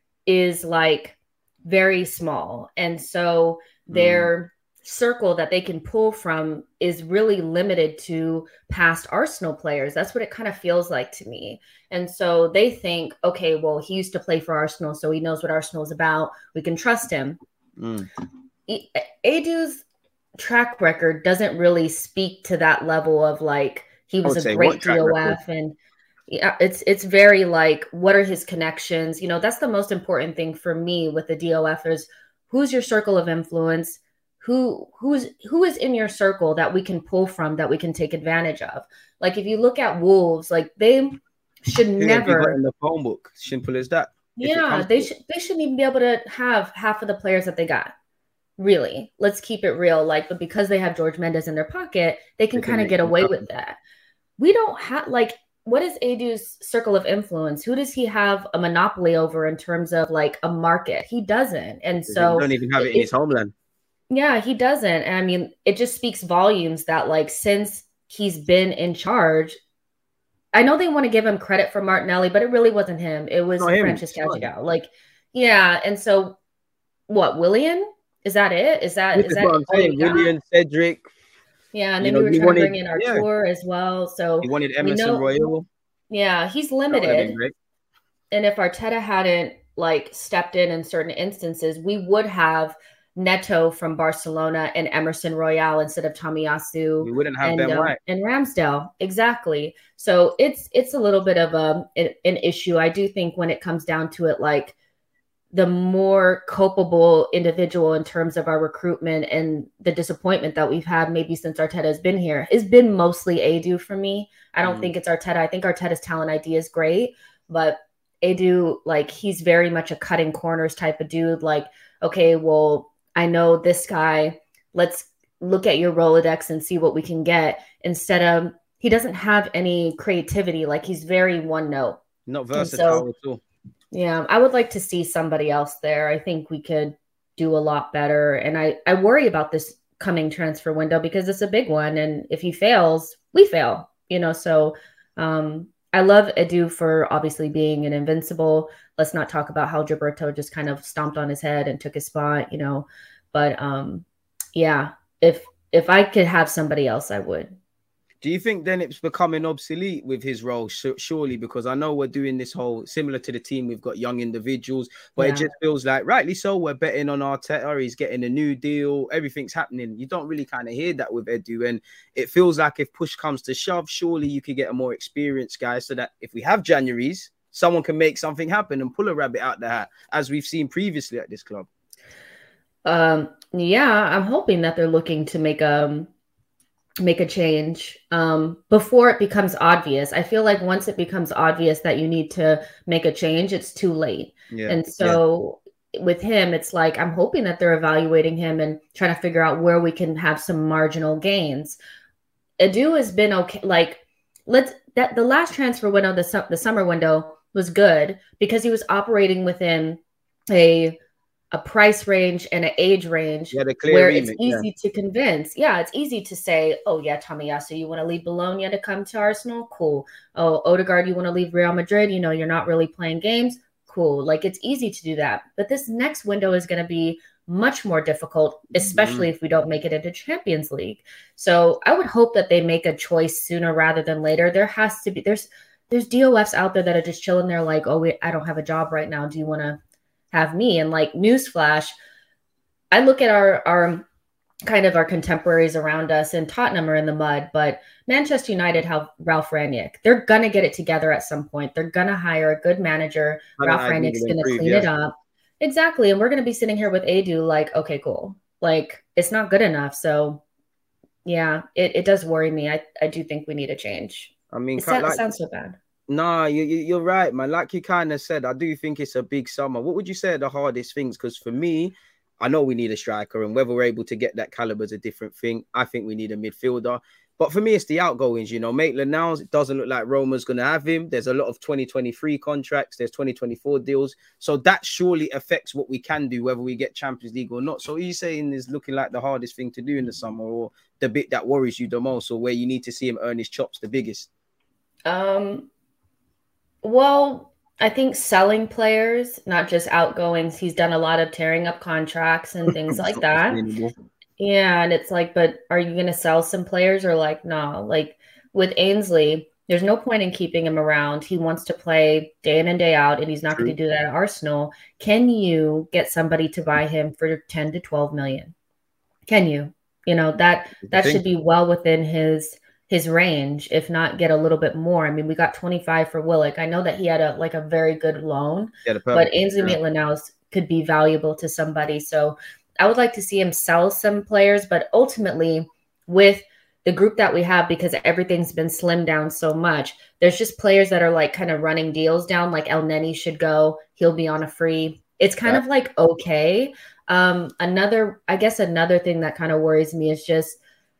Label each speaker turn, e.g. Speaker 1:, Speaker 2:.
Speaker 1: is like very small. And so their mm. circle that they can pull from is really limited to past arsenal players. That's what it kind of feels like to me. And so they think okay well he used to play for arsenal so he knows what arsenal is about. We can trust him. Mm. Edu's track record doesn't really speak to that level of like he was a great DOF and yeah, it's it's very like what are his connections? You know, that's the most important thing for me with the DOF is who's your circle of influence? Who who's who is in your circle that we can pull from that we can take advantage of? Like if you look at Wolves, like they should never
Speaker 2: in the phone book. Simple as that.
Speaker 1: Yeah, they should they shouldn't even be able to have half of the players that they got. Really, let's keep it real. Like, but because they have George Mendes in their pocket, they can kind of get away with that. We don't have like what is Edu's circle of influence? Who does he have a monopoly over in terms of like a market? He doesn't, and so
Speaker 2: he don't even have it in his homeland.
Speaker 1: Yeah, he doesn't. And I mean, it just speaks volumes that like since he's been in charge, I know they want to give him credit for Martinelli, but it really wasn't him. It was Francis. Like, yeah, and so what? Willian? Is that it? Is that is that
Speaker 2: what I'm saying? Willian, Cedric,
Speaker 1: yeah, and then know, we were trying wanted, to bring in our yeah. tour as well. So
Speaker 2: he wanted Emerson know, Royal.
Speaker 1: Yeah, he's limited. And if Arteta hadn't like stepped in in certain instances, we would have Neto from Barcelona and Emerson Royal instead of Tomiyasu.
Speaker 2: We wouldn't have
Speaker 1: and,
Speaker 2: them um, right.
Speaker 1: And Ramsdale, exactly. So it's it's a little bit of um, a an issue. I do think when it comes down to it, like the more culpable individual in terms of our recruitment and the disappointment that we've had maybe since Arteta has been here has been mostly Edu for me. I don't mm. think it's Arteta. I think Arteta's talent idea is great, but Edu, like he's very much a cutting corners type of dude. Like, okay, well, I know this guy. Let's look at your Rolodex and see what we can get. Instead of he doesn't have any creativity. Like he's very one note.
Speaker 2: Not versatile so, at all.
Speaker 1: Yeah, I would like to see somebody else there. I think we could do a lot better. And I, I worry about this coming transfer window because it's a big one. And if he fails, we fail, you know. So um, I love Edu for obviously being an invincible. Let's not talk about how Gilberto just kind of stomped on his head and took his spot, you know. But um, yeah, if if I could have somebody else, I would.
Speaker 2: Do you think then it's becoming obsolete with his role? Surely, because I know we're doing this whole similar to the team. We've got young individuals, but yeah. it just feels like rightly so. We're betting on Arteta. He's getting a new deal. Everything's happening. You don't really kind of hear that with Edu, and it feels like if push comes to shove, surely you could get a more experienced guy, so that if we have Januaries, someone can make something happen and pull a rabbit out the hat, as we've seen previously at this club.
Speaker 1: Um. Yeah, I'm hoping that they're looking to make um make a change um, before it becomes obvious. I feel like once it becomes obvious that you need to make a change, it's too late. Yeah. And so yeah. with him, it's like I'm hoping that they're evaluating him and trying to figure out where we can have some marginal gains. Edu has been okay. Like let's that the last transfer window, the the summer window was good because he was operating within a a price range and an age range
Speaker 2: yeah,
Speaker 1: where
Speaker 2: remit,
Speaker 1: it's easy yeah. to convince. Yeah, it's easy to say, oh, yeah, Tomiyasu, you want to leave Bologna to come to Arsenal? Cool. Oh, Odegaard, you want to leave Real Madrid? You know, you're not really playing games? Cool. Like it's easy to do that. But this next window is going to be much more difficult, especially mm-hmm. if we don't make it into Champions League. So I would hope that they make a choice sooner rather than later. There has to be, there's, there's DOFs out there that are just chilling there like, oh, wait, I don't have a job right now. Do you want to have me. And like newsflash, I look at our our kind of our contemporaries around us and Tottenham are in the mud, but Manchester United have Ralph Rangnick. They're gonna get it together at some point. They're gonna hire a good manager. Ralph Rangnick's gonna clean yeah. it up. Exactly. And we're gonna be sitting here with Edu like, okay, cool. Like it's not good enough. So yeah, it, it does worry me. I, I do think we need a change.
Speaker 2: I mean,
Speaker 1: it, like, sounds so bad.
Speaker 2: Nah, you, you, are right, man. Like you kind of said, I do think it's a big summer. What would you say are the hardest things? Because for me, I know we need a striker, and whether we're able to get that caliber is a different thing. I think we need a midfielder. But for me, it's the outgoings, you know. Maitland now, it doesn't look like Roma's going to have him. There's a lot of 2023 contracts, there's 2024 deals. So that surely affects what we can do, whether we get Champions League or not. So are you saying is looking like the hardest thing to do in the summer, or the bit that worries you the most, or where you need to see him earn his chops the biggest?
Speaker 1: Um, well, I think selling players, not just outgoings. He's done a lot of tearing up contracts and things like that. Yeah, and it's like, but are you going to sell some players or like no? Like with Ainsley, there's no point in keeping him around. He wants to play day in and day out, and he's not going to do that at Arsenal. Can you get somebody to buy him for 10 to 12 million? Can you? You know, that that should be well within his his range, if not get a little bit more. I mean, we got 25 for Willock. I know that he had a like a very good loan, but Ainsley yeah. Maitland could be valuable to somebody. So I would like to see him sell some players, but ultimately with the group that we have because everything's been slimmed down so much. There's just players that are like kind of running deals down. Like Elneny should go. He'll be on a free. It's kind of like okay. Um, another, I guess, another thing that kind of worries me is just